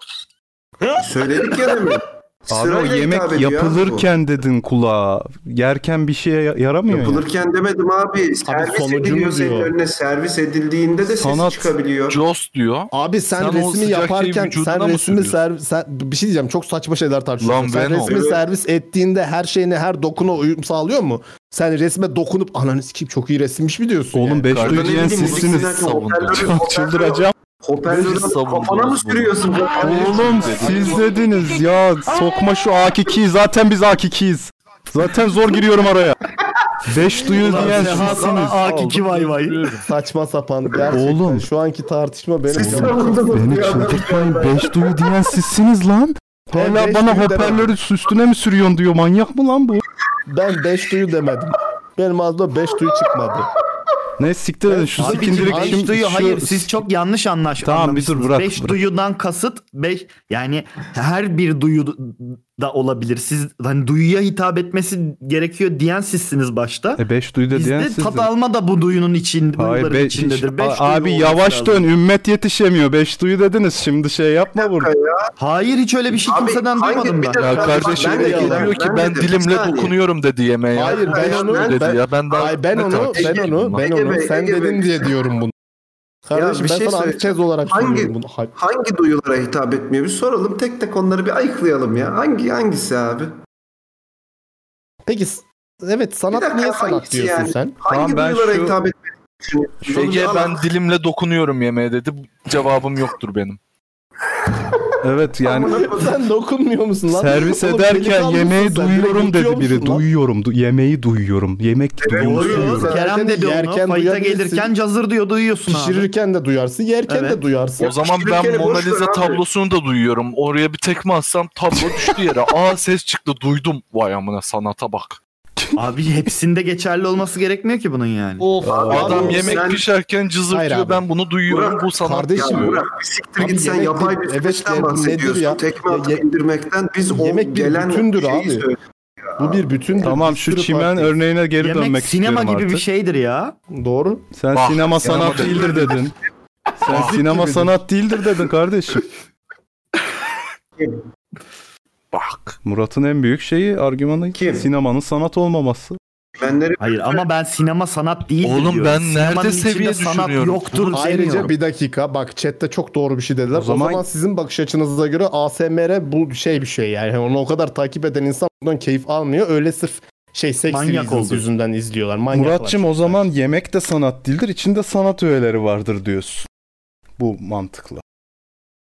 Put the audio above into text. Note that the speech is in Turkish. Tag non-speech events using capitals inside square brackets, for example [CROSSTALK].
Söyledik ya demin. [LAUGHS] Abi o Sırayla hitap yemek ediyor ya bu. yapılırken dedin kulağa. Yerken bir şeye ya- yaramıyor ya. Yapılırken demedim abi. Servis sonucunu ediliyor senin diyor. önüne. Servis edildiğinde de Sanat. sesi çıkabiliyor. Jaws diyor. Abi sen, Sen o resmi sıcak şeyi yaparken vücuduna sen mı resmi sürüyorsun? servis sen- bir şey diyeceğim çok saçma şeyler tartışıyorsun. Lan sen Venom. resmi Evet. servis ettiğinde her şeyine her dokuna uyum sağlıyor mu? Sen resme dokunup ananı sikeyim çok iyi resimmiş mi diyorsun? Oğlum yani? beş Kardan duyu ne diyen bileyim, bunu sizsiniz. sizlerken hoparlörü- Çok çıldıracağım. Hoparlörü Biz savunuyoruz kafana mı bunu. sürüyorsun? Oğlum siz dediniz ya sokma şu A2'yi zaten biz A2'yiz. Zaten zor giriyorum araya. Beş duyu diyen sizsiniz. A2 vay vay. Saçma sapan gerçekten Oğlum. şu anki tartışma benim. Beni çıldırtmayın. Beş duyu diyen sizsiniz lan. Ben Hala beş bana duyu demem. hoparlörü üstüne mi sürüyorsun diyor. Manyak mı lan bu? Ben 5 duyu demedim. Benim ağzımda 5 duyu çıkmadı. Ne siktir edin şu Abi sikindirik beş şimdi. duyu şu- hayır siz çok yanlış anlaş Tamam, bir anlamışsınız. dur, bırak, Beş bırak. duyudan kasıt beş yani her bir duyu da olabilir. Siz hani duyuya hitap etmesi gerekiyor diyen sizsiniz başta. E beş duyu da diyen Bizde sizsiniz. tat alma da bu duyunun için, Hayır duyuların be, içindedir. hiç- Beş duyu A- abi olması yavaş lazım. dön ümmet yetişemiyor. Beş duyu dediniz şimdi şey yapma burada. Hayır hiç öyle bir şey Abi, kimseden hangi- duymadım bir ben. dakika, Ya Ben- kardeşim ben de de yalan- geliyor ki ben ben dedim, bir dilimle saniye. dokunuyorum dedi yemeğe ya. Hayır ben ben onu onu- dedi ben, ya. Ben daha Ay, ben ne onu tartışayım ben onu bundan? ben Ege onu Bey, sen Ege dedin Bey. diye diyorum bunu. Kardeşim bir ben şey sana söyleyeceğim. antitez olarak Hangi- söylüyorum bunu. Hayır. Hangi duyulara hitap etmiyor? Bir soralım. Tek tek onları bir ayıklayalım ya. Hangi hangisi abi? Peki s- evet Bir sanat dakika, niye sanat hangisi diyorsun yani? sen? [LAUGHS] Hangi Tamam, ben duyulara şu- hitap etmiyor? Düşünüyorsunuz? Ege Onu ben al. dilimle dokunuyorum yemeğe dedi. Cevabım yoktur benim. Evet yani sen dokunmuyor musun lan? [LAUGHS] Servis Oğlum, ederken delikanlı yemeği mısın sen? duyuyorum Direkt yutuyor dedi biri. musun lan? Duyuyorum. du- yemeği duyuyorum. Yemek duyuyorum. Duyuyoruz. duyuyorum. Kerem dedi Yerken onu. Fayda duyabilirsin. gelirken cazır diyor duyuyorsun abi. Pişirirken de duyarsın, yerken Evet. de duyarsın. O zaman ben Türkiye'yi boş Mona ver Lisa abi. tablosunu da duyuyorum. Oraya bir tekme atsam tablo düştü yere. Aa ses çıktı duydum. Vay amına sanata bak. Abi hepsinde geçerli olması gerekmiyor ki bunun yani. Of. Adam Abi, yemek sen- pişerken Hayır cızırtıyor. abi. Ben bunu duyuyorum. Burak, bu sanat kardeşim, diyor. Ya Burak bir siktir Abi git sen yemek yapay bir- bir evet süreçten yerim nedir bahsediyorsun. ya? Tekme Ya atıp ye- indirmekten biz o Yemek bir gelen bütündür şeyi abi. söylüyoruz. Bu bir bütün. Tamam şu çimen örneğine geri Yemek dönmek sinema istiyorum gibi artık. bir şeydir ya. Doğru. Sen Bak, sinema sanat sinema değildir dedin. Sen sinema sanat değildir dedin kardeşim. Bak. Murat'ın en büyük şeyi argümanı Kim? sinemanın sanat olmaması. Benleri Hayır ama ben sinema sanat değil Oğlum diyorum. ben Sinemanın nerede içinde seviye sanat düşünüyorum? yoktur Ayrıca demiyorum. bir dakika bak chatte çok doğru bir şey dediler. O O zaman, zaman- sizin bakış açınıza göre ASMR bu şey bir şey yani. Yani Onu o kadar takip eden insan bundan keyif almıyor. Öyle sırf şey seks Manyak Manyak oldu. yüzünden izliyorlar. Manyaklar. Muratçım o zaman yemek de sanat değildir. içinde sanat öğeleri vardır diyorsun. Bu mantıklı.